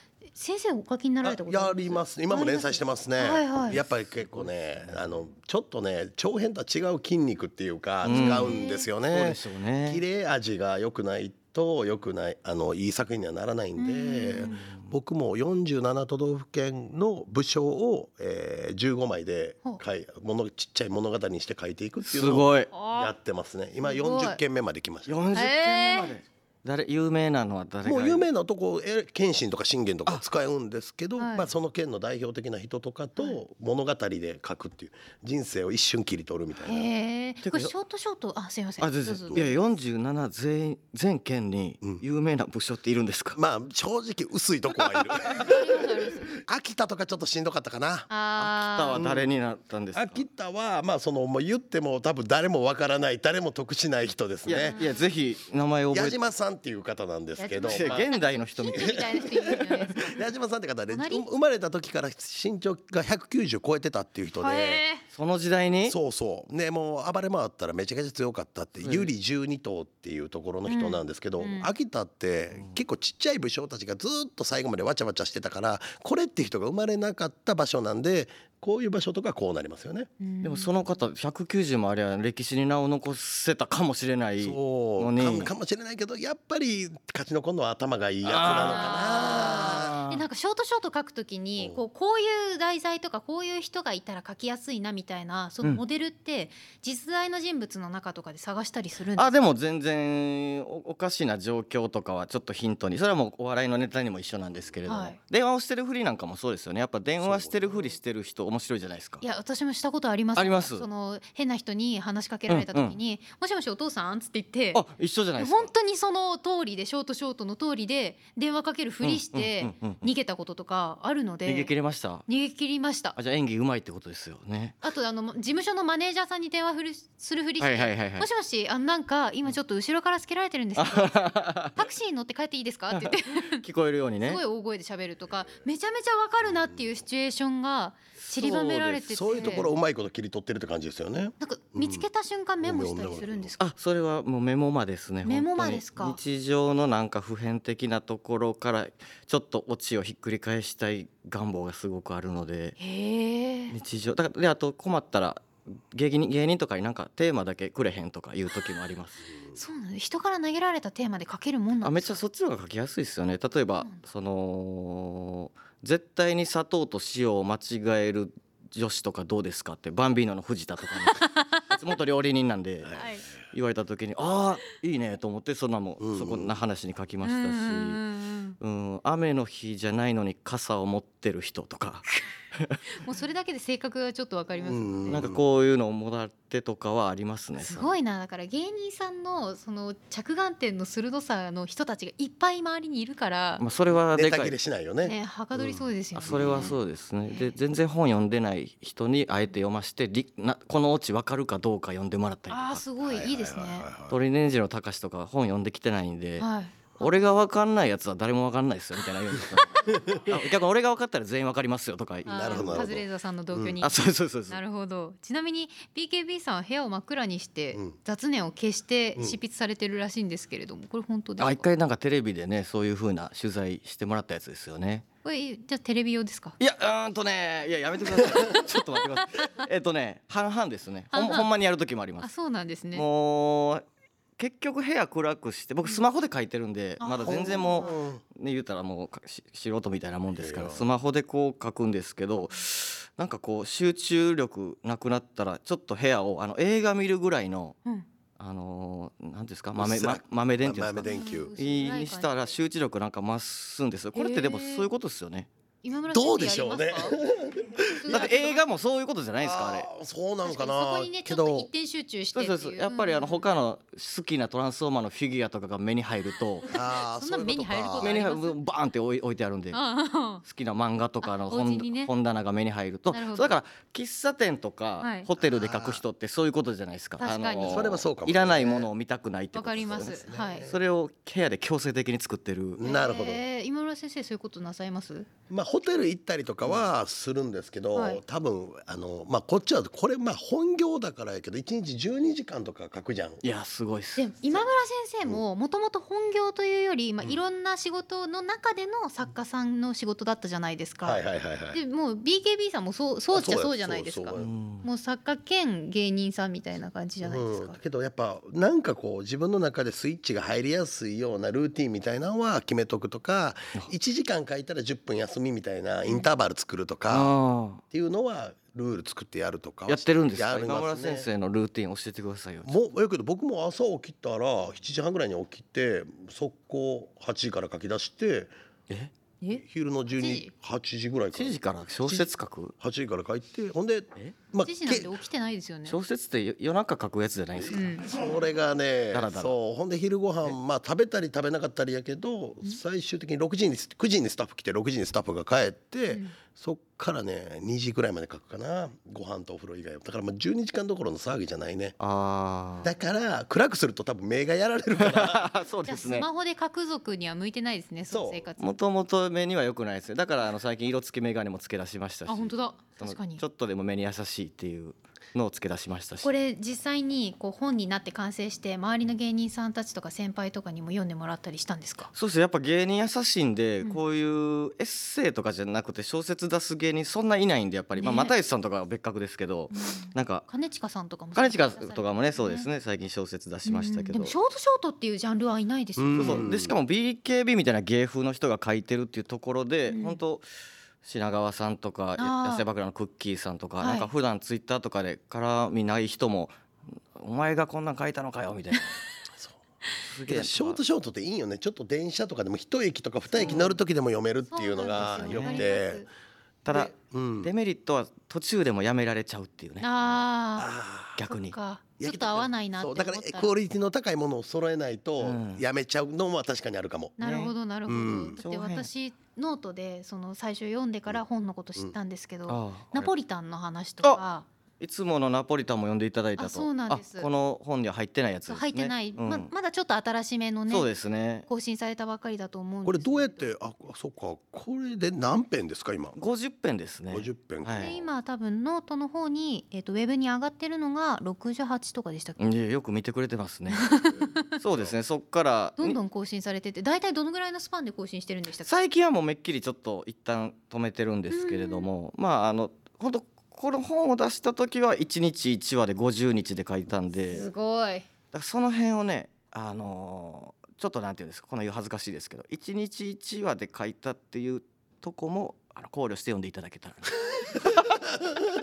先生お書きになられたことやります今も連載してまますね、はいはいやっぱり結構ねあのちょっとね長編とは違う筋肉っていうかうん違うんですよそうねでしょう切ねれ味が良くないと良くないあのいい作品にはならないんでうん僕も47都道府県の武将を、えー、15枚で書いものちっちゃい物語にして書いていくっていすうのをごいあやあってますね今すごい40件目まで来ました40件目まで誰有名なのは誰がもう有名なとこえ謙信とか信玄とか使うんですけどはいまあ、その県の代表的な人とかと物語で書くっていう人生を一瞬切り取るみたいな。へえ。てこかれショートショートあすいません。あ全どう然ぞいや47全員全県に有名な部署っているんですか、まあ正直薄いとこはいる ありますあります秋田とかちょっとしんどかったかなあ北はー誰になったんですか、秋田はまあそのもう言っても多分誰もわからない誰も得しない人ですいやねいやぜひ名前を覚矢えて島さんっていう方なんですけど矢島まあ現代の人みたいなみたいな人いるじゃないですか。矢島さんって方で隣生まれた時から身長が190超えてたっていう人で。へ その時代にそうそうねもう暴れ回ったらめちゃくちゃ強かったってうん有利12頭っていうところの人なんですけど、うんうん秋田って結構ちっちゃい武将たちがずーっと最後までわちゃわちゃしてたからこれって人が生まれなかった場所なんでこういう場所とかこうなりますよね。え。でもその方190もありゃ歴史に名を残せたかもしれないそのうにかかもしれないけどやっぱり勝ち残るのは頭がいいやつなのかでなんかショートショート書くときにうんこうこういう題材とかこういう人がいたら書きやすいなみたいなそのうんモデルって実在の人物の中とかで探したりするんですあかでも全然おおかしな状況とかはちょっとヒントにそれはもうお笑いのネタにも一緒なんですけれども、はい電話をしてるふりなんかもそうですよねやっぱ電話してるふりしてる人面白いじゃないですかいや私もしたことありますありますその変な人に話しかけられたときに「もしもしお父さん?」っつって言ってあ一緒じゃないですか本当にその通りでショートショートの通りで電話かけるふりしてうんうんうんうん逃げたこととかあるので逃げ切れました逃げ切りましたあじゃあ演技うまいってことですよねあとあの事務所のマネージャーさんに電話ふるするふりして、はいはいはいはいもしもしあのなんか今ちょっと後ろからつけられてるんですけどタクシーに乗って帰っていいですかって言って聞こえるように ねすごい大声で喋るとかめちゃめちゃわかるなっていうシチュエーションが散りばめられてなてそういうところをうまいこと切り取ってるって感じですよね。なんか見つけた瞬間メモしたりするんですか、あそれはもうメモマですねメモマ本当にですか日常のなんか普遍的なところからちょっとオチをひっくり返したい願望がすごくあるのでへえ日常だからであと困ったら芸人芸人とかになんかテーマだけくれへんとかいう時もあります そうなの人から投げられたテーマで書けるもんなあんめでっちすゃそっちの方が書きやすいですよね例えばうんその絶対に砂糖と塩を間違える女子とかどうですかってバンビーノの藤田とか の元料理人なんでかはい言われた時にああいいねと思ってそんなもうんうんそこんな話に書きましうんたうし。んうんうん、雨の日じゃないのに傘を持ってる人とか、うんもうそれだけで性格がちょっとわかりまうすもんんねなんかこういうのをもらってとかはありますね。すごいなだから芸人さんのその着眼点の鋭さの人たちがいっぱい周りにいるから、まあ、それはでネタか切いれ。しないよね。ねはかどりそうですよあね、それはそうですね。で、全然本読んでない人にあえて読まして、り、な、このオチわかるかどうか読んでもらったりとあーか。すごいいいですねはははは鳥年次郎隆とか本読んできてないんで、はい俺がわかんないやつは誰もわかんないですよみたいな言うんですよあ逆に俺がわかったら全員わかりますよとか言う。あーなるほどなるほどカズレーザーさんの同居に、あ、そうそうそうそうな。るほどちなみに BKB さんは部屋を真っ暗にしてうん雑念を消してうん執筆されてるらしいんですけれどもこれ本当ですあ、か一回なんかテレビでね、そういう風な取材してもらったやつですよね。これじゃあテレビ用ですかいや、うーんとね、いや、やめてくださ い。ちょっと待ってください。えっとね、半々ですね。ほん半々ほんまにやる時もありまあす。そうなんですねもう。結局部屋暗くして僕スマホで書いてるんであまだ全然もうう、ね、言うたらもうかし素人みたいなもんですかいらやスマホでこう書くんですけどなんかこう集中力なくなったらちょっと部屋をあの映画見るぐらいのうんあのーなんですかうっ豆すらま豆電っていうん豆ですか電球いいにしたら集中力なんか増すんですよこれってでもそういうことですよね今村どうでしょうね先生やりますかだって映画もそういうことじゃないですかあれあーそうなの確かかになそこにねちけょっとど一点集中してそうっていそううそうやっぱりあうのん他の好きなトランスフォーマーのフィギュアとかが目に入る とあーそんなういう目に入ること目ないにあ入りまするバーンって置い置いてあるんで好あきな漫画とかのあ本お家にね本棚が目に入るとなるほどそうだから喫茶店とかはいホテルで書く人ってそういうことじゃないですか確かにあのーそれはそうかもねいらないものを見たくないっあてわことかですりよねますはいそれを部屋で強制的に作ってるなるほどえー今村先生そういうことなさいますまあホテル行ったりとかはするんですけど、はい多分あのまあこっちはこれまあ本業だからやけど一日12時間とか書くじゃん。いやすごいっすでも今村先生ももともと本業というより、まあ、いろんな仕事の中での作家さんの仕事だったじゃないですか、はいはいはいはい。でもう BKB さんもそうそうっちあそうゃだそうじゃないですかそうそううんもう作家兼芸人さんみたいな感じじゃないですうか、ん、だけどやっぱなんかこう自分の中でスイッチが入りやすいようなルーティンみたいなのは決めとくとか1時間書いたら10分休みみたいなインターバル作るとかっあていうのはルール作ってやるとかはやってるんですやかり今ま村すね先生のルーティン教えてくださいよもうやけど僕も朝起きたら7時半ぐらいに起きて速攻8時から書き出してええ昼の8 128時時ぐらいから1時から小説書く8時から書いてほんでえまあ知事なんけて起きてないですよね。小説って夜夜中書くやつじゃないんですうか、ん、それがねだらだらそうほんで昼ご飯まあ食べたり食べなかったりやけど最終的に6時に9時にスタッフ来て6時にスタッフが帰って、うんそっからね2時ぐらいまで書くかなご飯とお風呂以外はだからまあ12時間どころの騒ぎじゃないねあだから暗くすると多分目がやられ るからあそうじでゃあすスねマホで核族には向いてないですね。そそうう生活。もともと目には良くないですねだからあの最近色付き眼鏡もつけ出しましたしあ本当だ。その確かにちょ。っとでも目に優しいっていうのをつけ出しましたしこれ実際にこう本になって完成して周りの芸人さんたちとか先輩とかにも読んでもらったりしたんですか。そうですねやっぱ芸人優しいんで、うんこういうエッセイとかじゃなくて小説出す芸人そんないないんでやっぱり、まあね又吉さんとかは別格ですけど、なんか金近さんとかも。兼近とかもねそうですね。ね最近小説出しましうたけんでど、もショートショートっていうジャンルはいないですよね。うんそうそうでしかも BKB みたいな芸風の人が書いてるっていうところで、うん本当品川さんとかあーや痩せばくらのクッキーさんとか、はいなんか普段ツイッターとかで絡みない人も「お前がこんなん書いたのか よ」みたいな。そうすげえショートショートっていいよねちょっと電車とかでも一駅とか二駅乗る時でも読めるっていうのがそよなくんですてよ。ただうんデメリットは途中でもやめられちゃうっていうねああ。あ逆にそっかちょっと合わないなってそ思っうただらからクオリティの高いものを揃えないとうんやめちゃうのは確かにあるかも。なるほどなるほど、うんだって私ノートでその最初読んでから本のこと知ったんですけど、ああナポリタンの話とかいつものナポリタンも呼んでいただいたとあそうなんですあこの本には入ってないやつですそうね入ってない、うんままだちょっと新しめのそうねですね更新されたばかりだと思うんですこれどうやっけてあそっかこれで何編ですか今50編ですね50編かは。でい今多分ノートの方に、えっとウェブに上がってるのが68とかでしたっけ、いやよく見てくれてます ねそうですねそっからどんどんん更新されてて大体どのぐらいのスパンで更新してるんでしたっけ最近はもうめっきりちょっと一旦止めてるんですけれどもまああの本当この本を出した時は1日1話で50日で書いたんですごいだからその辺をねあのーちょっとなんていうんですかこの言う恥ずかしいですけど一日一話で書いたっていうとこもあの考慮して読んでいただけたら